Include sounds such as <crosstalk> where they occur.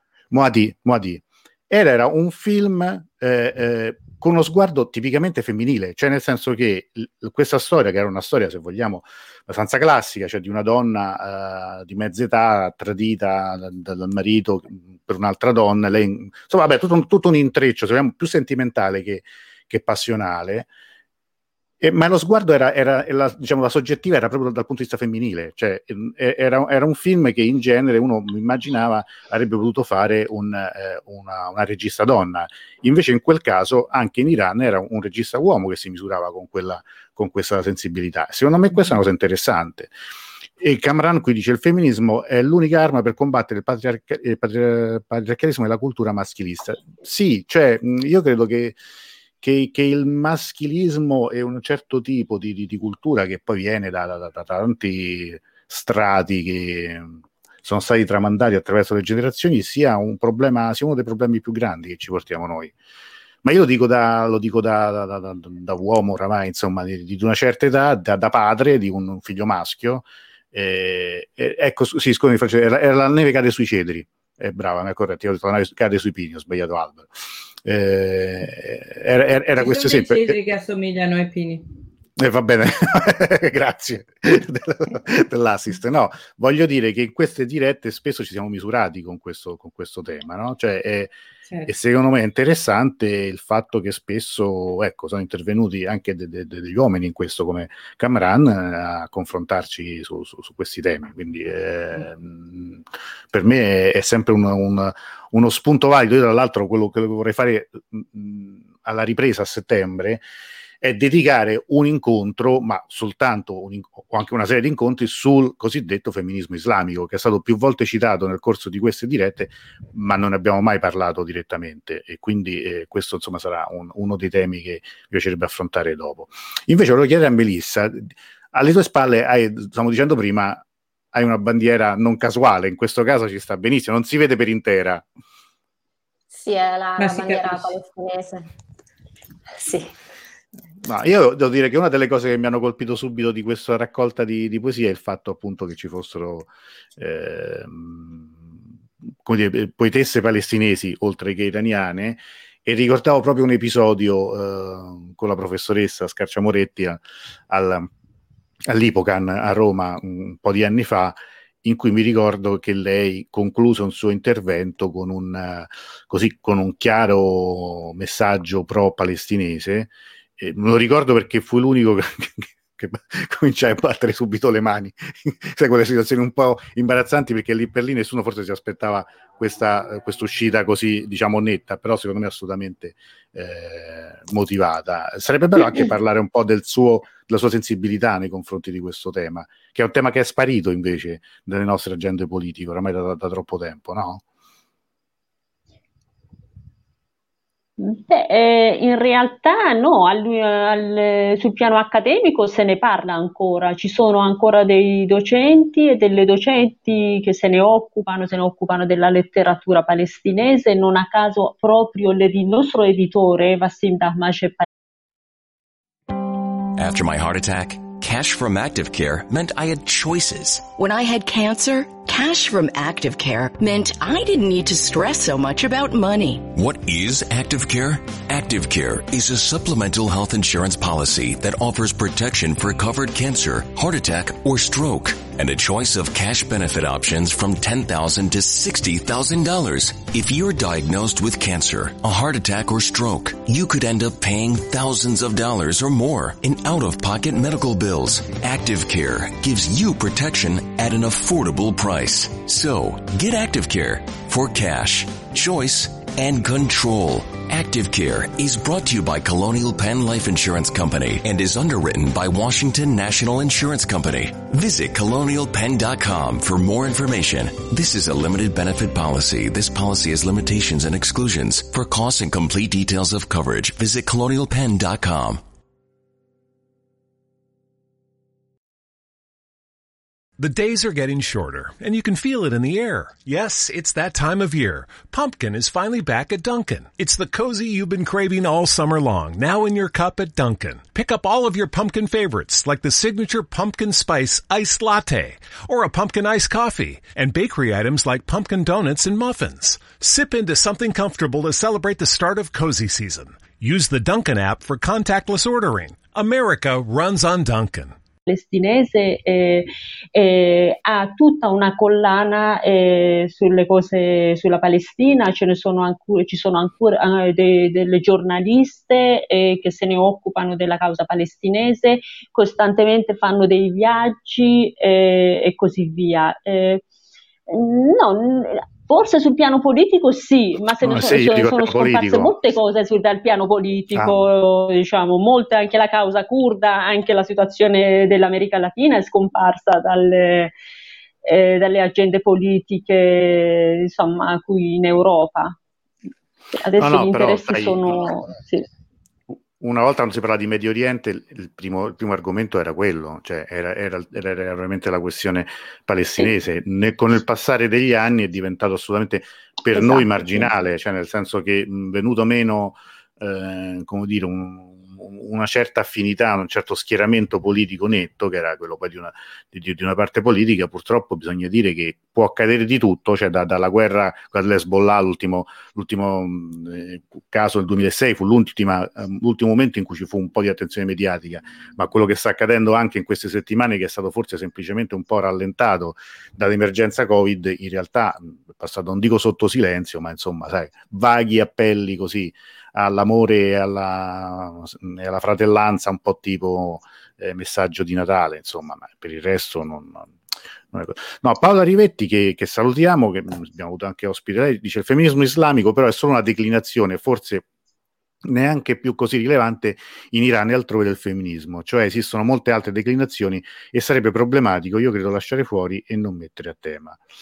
Moadi, Moadi. Era, era un film eh, eh, con uno sguardo tipicamente femminile, cioè nel senso che l- questa storia, che era una storia, se vogliamo, abbastanza classica, cioè di una donna uh, di mezza età tradita dal, dal, marito per un'altra donna, lei, insomma, vabbè, tutto un, tutto un intreccio, se vogliamo, più sentimentale che, che passionale, eh, ma lo sguardo era, era la, diciamo, la soggettiva era proprio dal punto di vista femminile, cioè era, era, un film che in genere uno immaginava avrebbe potuto fare un, eh, una, una, regista donna, invece in quel caso anche in Iran era un regista uomo che si misurava con, quella, con questa sensibilità. Secondo me questa è una cosa interessante. E Camran qui dice il femminismo è l'unica arma per combattere il, patriarca- il patriarcalismo e la cultura maschilista. Sì, cioè io credo che che, che, il maschilismo è un certo tipo di, di, di cultura che poi viene da, da, da, tanti strati che sono stati tramandati attraverso le generazioni sia un problema, sia uno dei problemi più grandi che ci portiamo noi. Ma io lo dico da, lo dico da, uomo oramai, insomma, di, di, una certa età, da, padre di un figlio maschio. Eh, eh, ecco, sì, scusami, era, era la neve cade sui cedri. Eh, brava, mi è corretto, io ho detto la neve cade sui pini, ho sbagliato albero. Eh, era, era, questo esempio. che assomigliano ai pini. Eh, va bene, <laughs> grazie <laughs> dell'assist. No, voglio dire che in queste dirette spesso ci siamo misurati con questo, con questo tema, no? Cioè, è, certo. E secondo me è interessante il fatto che spesso ecco, sono intervenuti anche de, de, de, degli uomini in questo, come Camran, a confrontarci su, su, su questi temi. Quindi eh, per me è, è sempre un, un, uno spunto valido. Io, tra l'altro, quello che vorrei fare mh, alla ripresa a settembre è dedicare un incontro, ma soltanto un, o anche una serie di incontri sul cosiddetto femminismo islamico, che è stato più volte citato nel corso di queste dirette, ma non ne abbiamo mai parlato direttamente. E quindi eh, questo insomma sarà un, uno dei temi che mi piacerebbe affrontare dopo. Invece volevo chiedere a Melissa, alle tue spalle hai, stiamo dicendo prima, hai una bandiera non casuale, in questo caso ci sta benissimo, non si vede per intera. Sì, è la, la bandiera palestinese. Sì. Ma io devo dire che una delle cose che mi hanno colpito subito di questa raccolta di, di poesie è il fatto appunto che ci fossero eh, dire, poetesse palestinesi oltre che iraniane e ricordavo proprio un episodio eh, con la professoressa Scarciamoretti al, all'Ipocan a Roma un po' di anni fa in cui mi ricordo che lei concluse un suo intervento con un, così, con un chiaro messaggio pro-palestinese eh, me lo ricordo perché fu l'unico che, che, che cominciai a battere subito le mani. <laughs> Sai, quelle situazioni un po' imbarazzanti perché lì per lì nessuno forse si aspettava questa uscita così, diciamo, netta, però secondo me assolutamente eh, motivata. Sarebbe bello anche parlare un po' del suo, della sua sensibilità nei confronti di questo tema, che è un tema che è sparito invece nelle nostre agende politiche oramai da, da, da troppo tempo, no? Beh, eh, in realtà no, al, al, sul piano accademico se ne parla ancora, ci sono ancora dei docenti e delle docenti che se ne occupano, se ne occupano della letteratura palestinese, non a caso proprio il nostro editore Vassim Dahmash After my heart attack, cash from Active Care meant I had choices. When I had cancer, Cash from Active Care meant I didn't need to stress so much about money. What is Active Care? Active Care is a supplemental health insurance policy that offers protection for covered cancer, heart attack, or stroke, and a choice of cash benefit options from 10,000 to $60,000. If you're diagnosed with cancer, a heart attack, or stroke, you could end up paying thousands of dollars or more in out-of-pocket medical bills. Active Care gives you protection at an affordable price. So, get Active Care for cash, choice, and control. Active Care is brought to you by Colonial Penn Life Insurance Company and is underwritten by Washington National Insurance Company. Visit colonialpenn.com for more information. This is a limited benefit policy. This policy has limitations and exclusions. For costs and complete details of coverage, visit colonialpenn.com. The days are getting shorter, and you can feel it in the air. Yes, it's that time of year. Pumpkin is finally back at Dunkin'. It's the cozy you've been craving all summer long, now in your cup at Dunkin'. Pick up all of your pumpkin favorites, like the signature pumpkin spice iced latte, or a pumpkin iced coffee, and bakery items like pumpkin donuts and muffins. Sip into something comfortable to celebrate the start of cozy season. Use the Dunkin' app for contactless ordering. America runs on Dunkin'. Palestinese eh, eh, ha tutta una collana eh, sulle cose sulla Palestina, ce ne sono ancora, ci sono ancora eh, de, delle giornaliste che se ne occupano della causa palestinese, costantemente fanno dei viaggi e così via. no, Forse sul piano politico sì, ma se ne sono, sono, sono scomparse molte cose sul, dal piano politico, ah. diciamo, molte anche la causa kurda, anche la situazione dell'America Latina è scomparsa dalle, eh, dalle agende politiche, insomma, qui in Europa. Adesso no, no, gli interessi però, sono... Sì una volta quando si parlava di Medio Oriente, il primo, il primo argomento era quello, cioè era, era, era, veramente la questione palestinese. Ne, con il passare degli anni è diventato assolutamente per esatto, noi marginale, sì. cioè nel senso che venuto meno, eh, come dire, un, una certa affinità, un certo schieramento politico netto, che era quello poi di una, di, di una parte politica, purtroppo bisogna dire che può accadere di tutto, cioè da, dalla guerra dell'Hezbollah, l'ultimo, l'ultimo eh, caso del 2006 fu l'ultimo momento in cui ci fu un po' di attenzione mediatica, ma quello che sta accadendo anche in queste settimane, che è stato forse semplicemente un po' rallentato dall'emergenza Covid, in realtà è passato, non dico sotto silenzio, ma insomma, sai, vaghi appelli così all'amore e alla, alla fratellanza, un po' tipo eh, messaggio di Natale, insomma, ma per il resto non No, Paola Rivetti, che, che, salutiamo, che abbiamo avuto anche ospite, lei dice il femminismo islamico però è solo una declinazione, forse neanche più così rilevante in Iran e altrove del femminismo, cioè esistono molte altre declinazioni e sarebbe problematico, io credo, lasciare fuori e non mettere a tema.